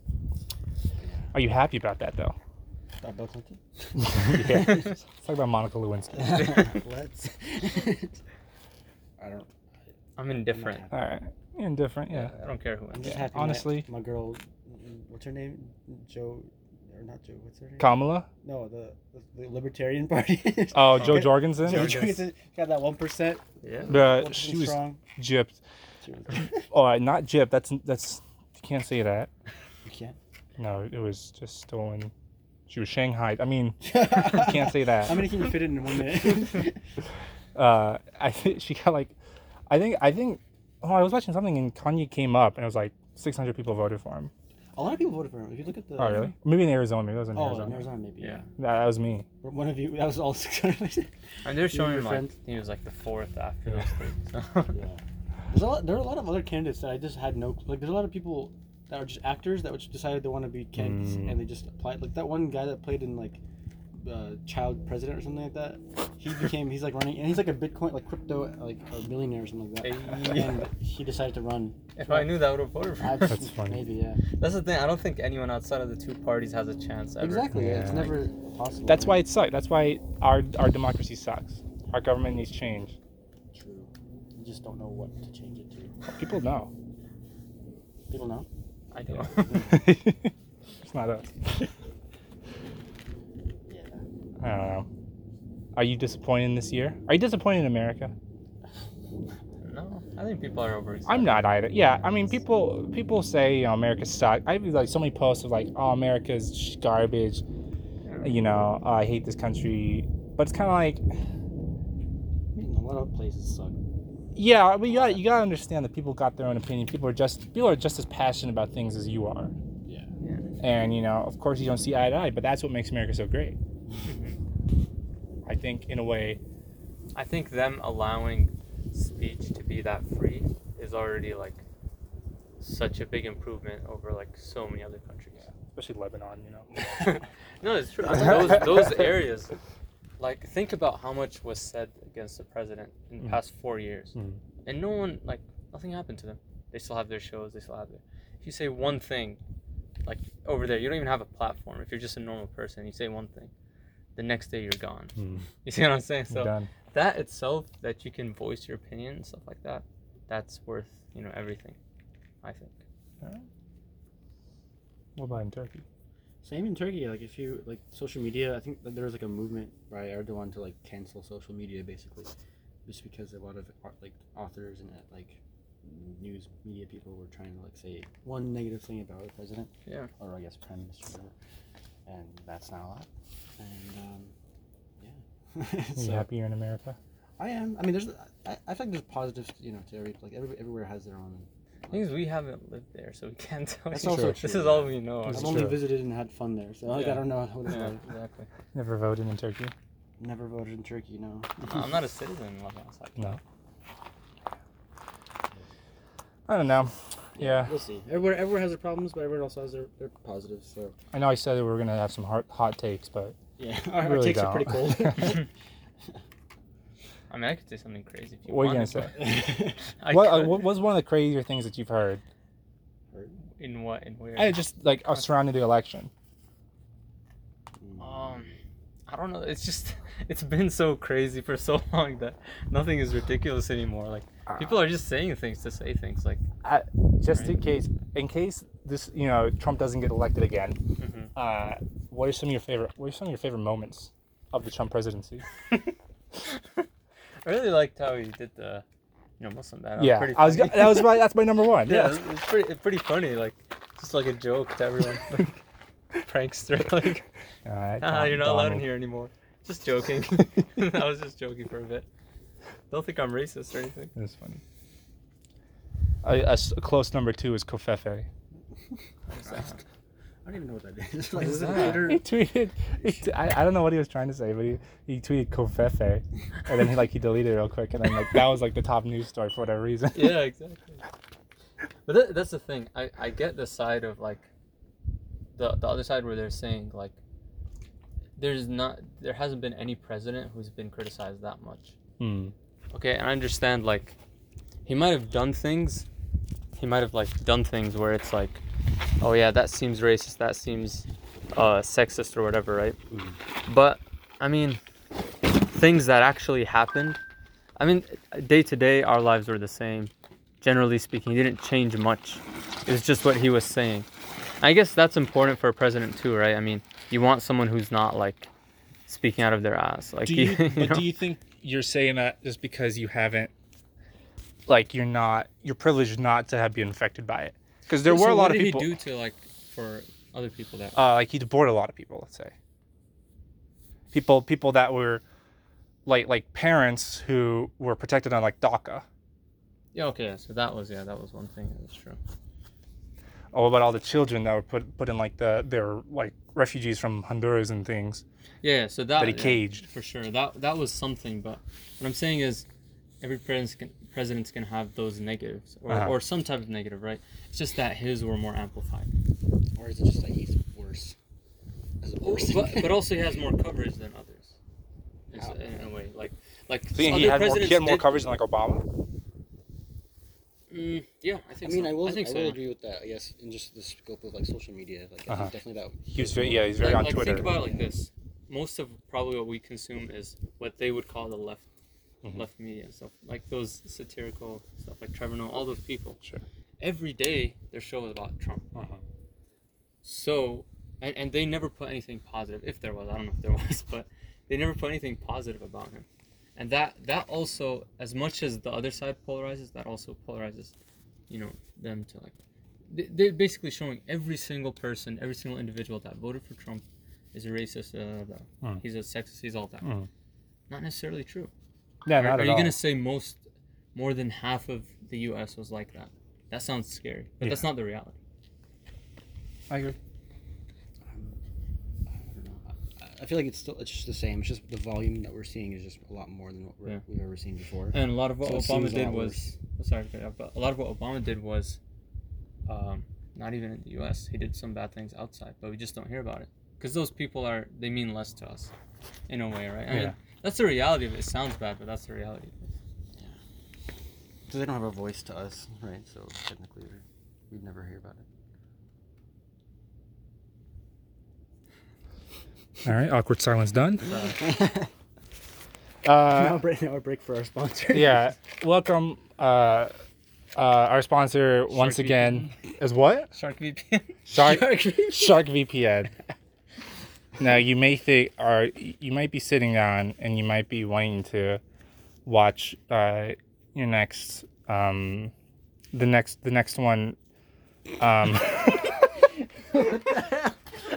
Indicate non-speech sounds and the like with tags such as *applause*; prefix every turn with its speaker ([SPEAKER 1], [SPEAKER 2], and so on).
[SPEAKER 1] Are you happy about that though?
[SPEAKER 2] About Bill Clinton.
[SPEAKER 1] *laughs* yeah. Let's talk about Monica *laughs* Lewinsky.
[SPEAKER 2] Let's. I don't.
[SPEAKER 3] *laughs* I'm indifferent.
[SPEAKER 1] All right. Indifferent. Yeah.
[SPEAKER 3] I don't care who
[SPEAKER 2] I'm
[SPEAKER 3] wins.
[SPEAKER 2] just
[SPEAKER 1] Yeah,
[SPEAKER 2] happy. my-
[SPEAKER 1] honestly.
[SPEAKER 2] my, girl, what's her name? Joe, or not Joe? What's her name?
[SPEAKER 1] Kamala.
[SPEAKER 2] no, the, the the Libertarian Party. *laughs*
[SPEAKER 1] Oh, Joe
[SPEAKER 2] Okay.
[SPEAKER 1] Jorgensen.
[SPEAKER 2] Joe
[SPEAKER 3] Jorgensen.
[SPEAKER 2] Jorgensen got that one percent.
[SPEAKER 3] Yeah,
[SPEAKER 1] Bruh, she was gypped.
[SPEAKER 2] She was-
[SPEAKER 1] *laughs* All right, not gypped. That's that's you can't say that.
[SPEAKER 2] you can't.
[SPEAKER 1] No, it was just stolen. She was shanghaied. I mean,
[SPEAKER 2] *laughs*
[SPEAKER 1] can't say that.
[SPEAKER 2] How many can you fit in in one minute? *laughs*
[SPEAKER 1] uh, I think *laughs* she got like, I think I think. Oh, I was watching something and Kanye came up and it was like 600 people voted for him.
[SPEAKER 2] A lot of people voted for him. If you look at the.
[SPEAKER 1] Oh, really? Maybe in Arizona. Maybe that was in
[SPEAKER 2] Oh,
[SPEAKER 1] Arizona.
[SPEAKER 2] in Arizona, maybe.
[SPEAKER 3] Yeah.
[SPEAKER 2] Yeah.
[SPEAKER 1] That, that was me.
[SPEAKER 2] One of you. That was *laughs* all six hundred.
[SPEAKER 3] and they're showing
[SPEAKER 2] your
[SPEAKER 3] him like
[SPEAKER 2] friends?
[SPEAKER 3] he was like the fourth
[SPEAKER 1] *laughs*
[SPEAKER 3] after
[SPEAKER 1] Yeah.
[SPEAKER 3] those three. so.
[SPEAKER 2] Yeah. There's a lot, there are a lot of other candidates that I just had no like. There's a lot of people that are just actors that just decided they want to be kids
[SPEAKER 4] Mm.
[SPEAKER 2] and they just applied. Like that one guy that played in like uh, Child President or something like that.
[SPEAKER 1] *laughs*
[SPEAKER 2] He became he's like running and he's like a Bitcoin like crypto like a millionaire or something like that.
[SPEAKER 3] Hey.
[SPEAKER 2] And he decided
[SPEAKER 1] *laughs*
[SPEAKER 2] to run.
[SPEAKER 3] *laughs* If I knew that, I would have voted for him. *laughs*
[SPEAKER 1] That's funny.
[SPEAKER 2] Maybe yeah.
[SPEAKER 3] That's the thing. I don't think anyone outside of the two parties has a chance ever.
[SPEAKER 2] Exactly. Yeah. It's
[SPEAKER 3] Like,
[SPEAKER 2] never possible.
[SPEAKER 1] That's why
[SPEAKER 2] right?
[SPEAKER 1] it sucks. That's why our our democracy sucks. Our government needs change.
[SPEAKER 2] True. You just don't know what to change it to.
[SPEAKER 1] People know. *laughs*
[SPEAKER 2] People know.
[SPEAKER 3] I do.
[SPEAKER 1] it's not us.
[SPEAKER 2] Yeah.
[SPEAKER 1] I don't know. Are you disappointed this year? Are you disappointed in America?
[SPEAKER 3] *laughs* no, I think people are overexcited.
[SPEAKER 1] I'm not either. Yeah, I mean, people people say you know, America sucks. I've like so many posts of like, oh, America's sh- garbage. You know, oh, I hate this country. But it's kind of like,
[SPEAKER 2] A lot of places suck.
[SPEAKER 1] yeah, but you got you got to understand that people got their own opinion. People are just people are just as passionate about things as you are.
[SPEAKER 2] Yeah.
[SPEAKER 3] Yeah.
[SPEAKER 1] And you know, of course, you don't see eye to eye, but that's what makes America so great. I think, in a way,
[SPEAKER 3] I think them allowing speech to be that free is already like such a big improvement over like so many other countries.
[SPEAKER 1] especially Lebanon. You know.
[SPEAKER 3] *laughs* no, it's true. I mean, those, those areas, like, think about how much was said against the president in the
[SPEAKER 1] Mhm.
[SPEAKER 3] past four years,
[SPEAKER 1] Mhm. *laughs*
[SPEAKER 3] and no one, like, nothing happened to them. They still have their shows. They still have their. If you say one thing, like over there, you don't even have a platform. If you're just a normal person, you say one thing, the next day you're gone.
[SPEAKER 1] Mhm.
[SPEAKER 3] You see what I'm saying? So
[SPEAKER 1] done.
[SPEAKER 3] that itself, that you can voice your opinion and stuff like that, that's worth you know everything. I think.
[SPEAKER 1] What about in Turkey?
[SPEAKER 2] Same in Turkey. Like if you like social media, I think that there was like a movement by Erdogan to like cancel social media basically, just because a lot of au- like authors and uh, like news media people were trying to like say one negative thing about the president.
[SPEAKER 3] Yeah.
[SPEAKER 2] Or I guess prime minister. or whatever, And that's not a lot. And um, yeah. *laughs*
[SPEAKER 1] Are you
[SPEAKER 2] So-
[SPEAKER 1] happy you're in America?
[SPEAKER 2] I am. I mean, there's. I, I think there's positives, you know, to every like every, everywhere has their own.
[SPEAKER 3] Things we haven't lived there, so we can't *laughs* tell
[SPEAKER 2] That's
[SPEAKER 3] you.
[SPEAKER 2] also
[SPEAKER 3] This
[SPEAKER 2] true,
[SPEAKER 3] is
[SPEAKER 2] yeah.
[SPEAKER 3] all we know.
[SPEAKER 1] That's
[SPEAKER 2] I've only
[SPEAKER 1] true.
[SPEAKER 2] visited and had fun there, so like,
[SPEAKER 3] Yeah.
[SPEAKER 2] I don't know what it's
[SPEAKER 3] Yeah,
[SPEAKER 2] like.
[SPEAKER 1] *laughs*
[SPEAKER 3] exactly.
[SPEAKER 1] Never voted in Turkey?
[SPEAKER 2] Never voted in Turkey, no.
[SPEAKER 3] I'm not a citizen in Lebanon. So I
[SPEAKER 1] No. I don't know. Yeah,
[SPEAKER 2] We'll see. Everywhere, everywhere has their problems, but everyone also has their, their positives. So
[SPEAKER 1] I know I said that we were gonna have some hot, hot takes, but
[SPEAKER 2] yeah, *laughs* our, our
[SPEAKER 1] Really
[SPEAKER 2] takes are pretty cold.
[SPEAKER 1] don't.
[SPEAKER 3] *laughs*
[SPEAKER 2] *laughs*
[SPEAKER 1] *laughs*
[SPEAKER 3] I mean, I could say something crazy if you
[SPEAKER 1] what are you gonna
[SPEAKER 3] want.
[SPEAKER 1] say?
[SPEAKER 3] *laughs* I
[SPEAKER 1] What, uh,
[SPEAKER 3] could.
[SPEAKER 1] what was one of the crazier things that you've heard?
[SPEAKER 3] in what and where?
[SPEAKER 1] I just like uh, surrounding the election.
[SPEAKER 3] Um, I don't know. It's just *laughs* it's been so crazy for so *laughs* long that nothing is ridiculous anymore. Like
[SPEAKER 1] Ah.
[SPEAKER 3] people are just saying things to say things. Like
[SPEAKER 1] Just in case, in case this, you know, Trump doesn't get elected again. Uh, what are some of your favorite? What are some of your favorite moments of the Trump presidency?
[SPEAKER 3] *laughs* I really liked how he did the, you know, Muslim battle.
[SPEAKER 1] yeah,
[SPEAKER 3] pretty
[SPEAKER 1] I was. go-
[SPEAKER 3] funny.
[SPEAKER 1] That was my.
[SPEAKER 3] *laughs*
[SPEAKER 1] That's my number one.
[SPEAKER 3] yeah, it's- it's pretty it's pretty funny. Like just like a joke to everyone. *laughs*
[SPEAKER 1] *laughs*
[SPEAKER 3] Like, prankster. *laughs* Like
[SPEAKER 1] All right,
[SPEAKER 3] ah,
[SPEAKER 1] Don-
[SPEAKER 3] you're not allowed in
[SPEAKER 1] Donald.
[SPEAKER 3] here anymore.
[SPEAKER 1] *laughs*
[SPEAKER 3] Just joking. *laughs* I was just joking for a bit. Don't think I'm racist or anything.
[SPEAKER 1] That's funny. A, a s- a close number two is Kofefe.
[SPEAKER 2] I don't even know what that is. *laughs* like,
[SPEAKER 3] is
[SPEAKER 2] is it
[SPEAKER 3] that?
[SPEAKER 1] He
[SPEAKER 2] later?
[SPEAKER 1] tweeted. He t- I, I don't know what he was trying to say, but he, he tweeted Kofefe, and then he like he deleted it real quick, and then like that was like the top news story for whatever reason.
[SPEAKER 3] *laughs* yeah, exactly. But that, that's the thing. I, I get the side of like the the other side where they're saying like there's not there hasn't been any president who's been criticized that much.
[SPEAKER 1] *laughs* Hmm.
[SPEAKER 3] Okay, and I understand like he might have done things he might have like done things where it's like oh yeah, that seems racist, that seems uh sexist or whatever, right?
[SPEAKER 1] Mm-hmm.
[SPEAKER 3] But I mean things that actually happened. I mean day to day our lives were the same. Generally speaking, he didn't change much. It was just what he was saying. I guess that's important for a president too, right? I mean, you want someone who's not like speaking out of their ass. Like
[SPEAKER 1] Do
[SPEAKER 3] he- *laughs*
[SPEAKER 1] you, but
[SPEAKER 3] know?
[SPEAKER 1] do you think you're saying that just because you haven't, like, you're not, you're privileged not to have been affected by it? Because there
[SPEAKER 3] So
[SPEAKER 1] were a
[SPEAKER 3] what
[SPEAKER 1] lot of
[SPEAKER 3] did
[SPEAKER 1] people.
[SPEAKER 3] He do to like for other people that.
[SPEAKER 1] uh, like he deported a lot of people. Let's say people people that were like like parents who were protected on like DACA.
[SPEAKER 3] yeah. Okay. So that was yeah. That was one thing. That's true.
[SPEAKER 1] Oh, about all the children that were put put in like the they're like refugees from Honduras and things
[SPEAKER 3] Yeah. So that.
[SPEAKER 1] that he
[SPEAKER 3] yeah,
[SPEAKER 1] caged.
[SPEAKER 3] for sure. That that was something. But what I'm saying is, every president can, president's gonna have those negatives or,
[SPEAKER 1] Uh-huh.
[SPEAKER 3] or some type of negative, right? It's just that his were more amplified.
[SPEAKER 2] Or is it just like he's worse as a person?
[SPEAKER 3] but, but also he has more coverage than others. Is-
[SPEAKER 2] How?
[SPEAKER 3] In a way, like like
[SPEAKER 1] So he had
[SPEAKER 3] other
[SPEAKER 1] more, he
[SPEAKER 3] presidents
[SPEAKER 1] had more
[SPEAKER 3] did-
[SPEAKER 1] coverage than like Obama.
[SPEAKER 3] Mm, yeah, I
[SPEAKER 2] *laughs* I
[SPEAKER 3] think.
[SPEAKER 2] mean,
[SPEAKER 3] so.
[SPEAKER 2] I will. I,
[SPEAKER 3] think so.
[SPEAKER 2] will
[SPEAKER 3] yeah.
[SPEAKER 2] agree with that. Yes, in just the scope of like social media, like I
[SPEAKER 1] Uh-huh.
[SPEAKER 2] think definitely that.
[SPEAKER 1] He was very, yeah, he's very
[SPEAKER 3] like,
[SPEAKER 1] on
[SPEAKER 3] like,
[SPEAKER 1] Twitter.
[SPEAKER 3] Think about it like this: most of probably what we consume is what they would call the left,
[SPEAKER 1] Mhm.
[SPEAKER 3] left media and stuff, like those satirical stuff, like Trevor Noah, all those people.
[SPEAKER 1] Sure.
[SPEAKER 3] Every day their show is about Trump.
[SPEAKER 1] Uh-huh.
[SPEAKER 3] So, and, and they never put anything positive. If there was, I don't know if there *laughs* was, but they never put anything positive about him. And that that also, as much as the other side polarizes, that also polarizes, you know, them to like. they- They're basically showing every single person, every single individual that voted for Trump is a racist. Uh, blah, blah.
[SPEAKER 1] Hmm.
[SPEAKER 3] He's a sexist. He's all that.
[SPEAKER 1] Hmm.
[SPEAKER 3] Not necessarily true.
[SPEAKER 1] Yeah,
[SPEAKER 3] Are-
[SPEAKER 1] not
[SPEAKER 3] are
[SPEAKER 1] at
[SPEAKER 3] you
[SPEAKER 1] all.
[SPEAKER 3] gonna say most, more than half of the U.S. was like that? That sounds scary, but that's not the reality.
[SPEAKER 1] I agree.
[SPEAKER 2] I- I feel like it's still it's just the same. It's just the volume that we're seeing is just a lot more than what we're,
[SPEAKER 3] Yeah.
[SPEAKER 2] we've ever seen before.
[SPEAKER 3] And a lot of what
[SPEAKER 2] So it
[SPEAKER 3] Obama
[SPEAKER 2] seems a
[SPEAKER 3] did
[SPEAKER 2] lot
[SPEAKER 3] was Oh, sorry, to cut you off, but a lot of what Obama did was um, not even in the U.S. He did some bad things outside, but we just don't hear about it because those people are they mean less to us in a way, right? I
[SPEAKER 1] Yeah.
[SPEAKER 3] mean, that's the reality of it. It sounds bad, but that's the reality.
[SPEAKER 2] So they don't have a voice to us, right? So technically, we're- we'd never hear about it.
[SPEAKER 1] All right, awkward silence
[SPEAKER 3] *laughs*
[SPEAKER 1] done.
[SPEAKER 2] *laughs*
[SPEAKER 1] Uh,
[SPEAKER 2] now, break, now a break for our sponsor.
[SPEAKER 1] yeah, welcome. Uh, uh, our sponsor once
[SPEAKER 3] Shark
[SPEAKER 1] again is what?
[SPEAKER 3] Shark VPN.
[SPEAKER 1] Shark Shark VPN. Now you may think, or you might be sitting down and you might be wanting to watch uh, your next, um, the next, the next one. Um, *laughs*